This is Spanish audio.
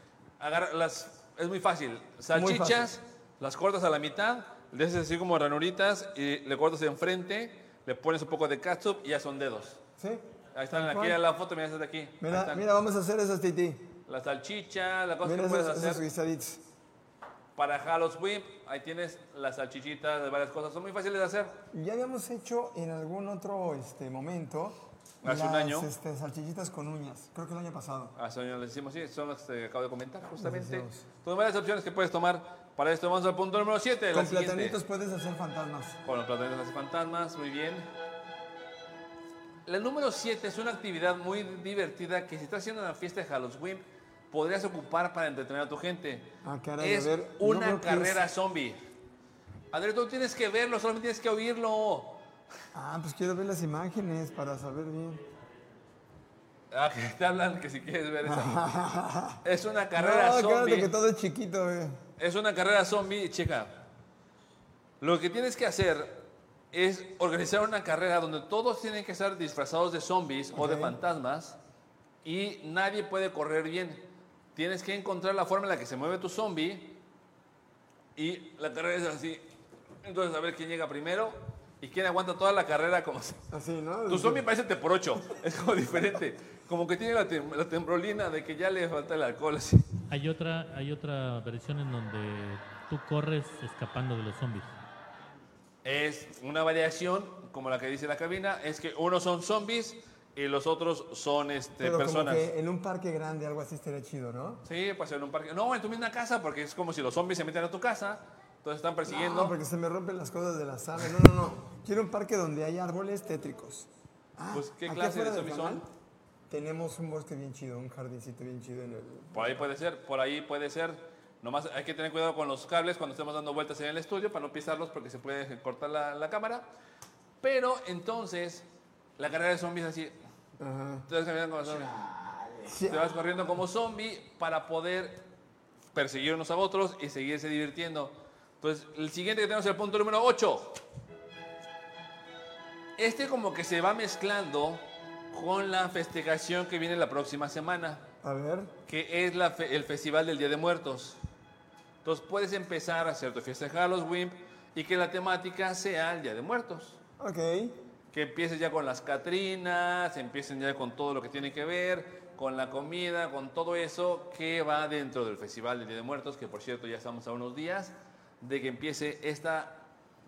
agarra- las, es muy fácil, salchichas, las cortas a la mitad, le haces así como ranuritas y le cortas enfrente, le pones un poco de ketchup y ya son dedos. ¿Sí? Ahí están, Tal aquí cual. a la foto, mira, estás aquí. Ahí Mira, están. mira, vamos a hacer esas, Titi. La salchicha, la cosa Mira que puedes esas, esos hacer guisaditos. para Halloween, ahí tienes las salchichitas de varias cosas, son muy fáciles de hacer. Ya habíamos hecho en algún otro este, momento. Hace un las, año. este, salchichitas con uñas. Creo que el año pasado. Ah, son- les decimos, sí, son las que acabo de comentar justamente. decimos. Son varias opciones que puedes tomar. Para esto vamos al punto número 7. Con platanitos puedes hacer fantasmas. Con los platanitos de las fantasmas, muy bien. La número 7 es una actividad muy divertida que si estás haciendo una fiesta de Halloween, podrías ocupar para entretener a tu gente. Ah, caray, es a ver, no una veo qué carrera zombie. Andrés, tú tienes que verlo, solamente tienes que oírlo. Ah, pues quiero ver las imágenes para saber bien. Ah, que te hablan que si quieres ver esa. es una carrera no, zombie. cállate que todo es chiquito, güey. Es una carrera zombie, checa. Lo que tienes que hacer es organizar una carrera donde todos tienen que estar disfrazados de zombies o de Ok. fantasmas y nadie puede correr bien. Tienes que encontrar la forma en la que se mueve tu zombie y la carrera es así. Entonces, a ver quién llega primero y quién aguanta toda la carrera como se- Así, ¿no? tu zombie parece te por ocho, es como diferente. Como que tiene la, tem- la tembrolina de que ya le falta el alcohol así. Hay otra, hay otra versión en donde tú corres escapando de los zombies. Es una variación, como la que dice la cabina, es que unos son zombies y los otros son este, Pero personas. Como que en un parque grande algo así estaría chido, ¿no? Sí, pues en un parque. No, en tu misma casa, porque es como si los zombies se meten a tu casa, entonces están persiguiendo. No, porque se me rompen las cosas de la sala. No, no, no. Quiero un parque donde hay árboles tétricos. Ah, Pues, ¿qué aquí clase de afuera del zombies son? canal Tenemos un bosque bien chido, un jardincito bien chido en el... Por ahí puede ser, por ahí puede ser. Nomás hay que tener cuidado con los cables cuando estemos dando vueltas en el estudio para no pisarlos porque se puede cortar la, la cámara. Pero entonces, la carrera de zombies es así. Ajá. Tú vas caminando como zombie. Te vas corriendo como zombie para poder perseguir unos a otros y seguirse divirtiendo. Entonces, el siguiente que tenemos es el punto número 8. Este como que se va mezclando con la festejación que viene la próxima semana, A ver. que es la fe- el Festival del Día de Muertos. Entonces, puedes empezar a hacer tu fiesta de Halloween y que la temática sea el Día de Muertos. Ok. Que empieces ya con las Catrinas, empiecen ya con todo lo que tiene que ver, con la comida, con todo eso que va dentro del Festival del Día de Muertos, que por cierto ya estamos a unos días de que empiece esta